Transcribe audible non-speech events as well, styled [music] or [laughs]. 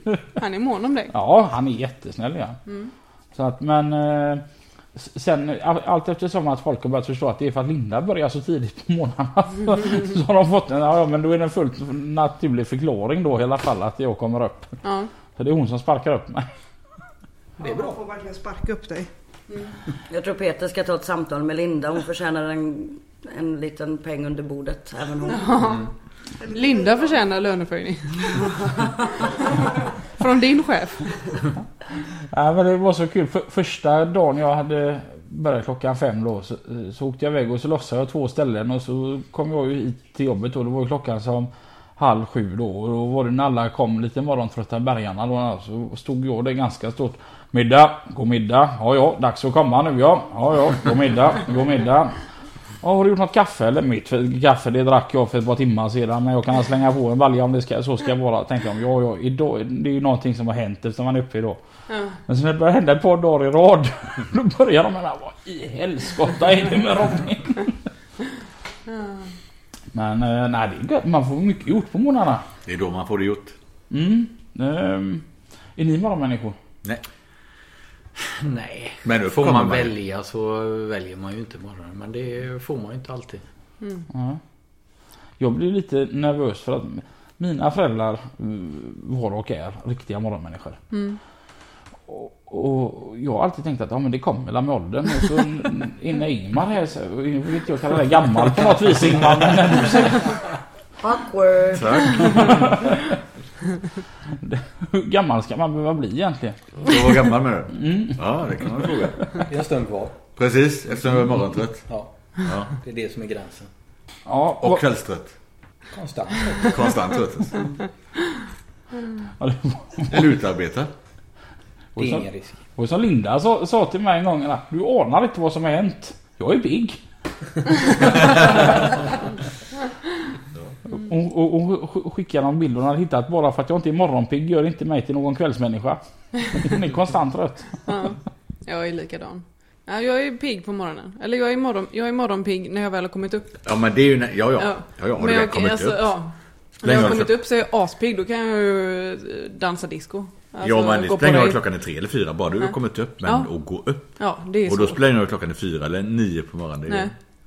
Han är mån om dig. Ja, han är jättesnäll ja. Mm. Så att men... eh, s- Sen eh, allt eftersom att folk har börjat förstå att det är för att Linda börjar så tidigt på morgnarna. [laughs] så har de fått en, ja ja, men då är det en fullt naturlig förklaring då i alla fall att jag kommer upp. Ja. Så det är hon som sparkar upp mig. det är bra. Man får verkligen sparka upp dig. Jag tror Peter ska ta ett samtal med Linda. Hon förtjänar en, en liten peng under bordet. Även hon. Linda förtjänar löneförhöjning. [laughs] Från din chef. Nej men det var så kul. För, första dagen jag hade började klockan fem då. Så, så åkte jag iväg och så lossade jag två ställen och så kom jag ju hit till jobbet och då var ju klockan som halv sju då. Och då var det när alla kom lite morgontrötta bärgarna då. Så stod jag där ganska stort. Middag, god middag. Ja ja, dags att komma nu ja. Ja ja, god middag, god middag. Ja, har du gjort något kaffe eller? Mitt för- kaffe det drack jag för ett par timmar sedan men jag kan slänga på en balja om det ska, så ska vara. Tänkte jag, ja ja, idag, det är ju någonting som har hänt eftersom man är uppe idag. Men sen när det började hända ett par dagar i rad [laughs] Då började de med det här, Vad i helskotta är det med Robin? Men eh, nej det är gött. Man får mycket gjort på månaderna. Det är då man får det gjort. Mm. Ehm, Är ni bara människor? Nej. [clears throat] Nej. Men nu får Får man man välja så väljer man ju inte morgonen. Men det får man ju inte alltid. Ja. Jag blir lite nervös för att mina föräldrar eh, var och är riktiga morgonmänniskor. Och, och jag har alltid tänkt att ja, men det kommer väl med åldern. Och så [laughs] innan Ingmar här så jag vet inte jag kallar dig gammal på något vis Ingmar. Men [laughs] när du säger Awkward. Tack. hur gammal ska man behöva bli egentligen? Du var gammal med det? Mm. Ja, det kan man fråga. Det är en stund kvar. Precis, eftersom jag är morgontrött. Ja. Ja. Det är det som är gränsen. Ja, Och vad- kvällstrött. Konstant. Konstant trött. alltså. ja, det var- Eller utarbetad. Det är ingen risk. Och som Linda sa, sa till mig en gång att du anar inte vad som har hänt. Jag är [laughs] big. Hon, hon, hon sk- skickar någon bild hon hade hittat bara för att jag inte är morgonpigg gör inte mig till någon kvällsmänniska. Hon är konstant trött. Ja, jag är likadan. Ja, jag är pigg på morgonen. Eller jag är, morgon, jag är morgonpigg när jag väl har kommit upp. Ja, men det är ju... Ja, ja. ja. ja, har Men du väl jag- kommit alltså, upp? Ja. När Länge jag har har du kommit klockan- upp så är jag aspigg. Då kan jag ju eh, dansa disco. Alltså, ja, men det gå på spelar ingen roll rave. om klockan är tre eller fyra. Bara du har kommit upp. Men Ja. att gå upp. Ja, det är Och då svårt. spelar det ingen roll om klockan är fyra eller nio på morgonen. Det är Nej. ju-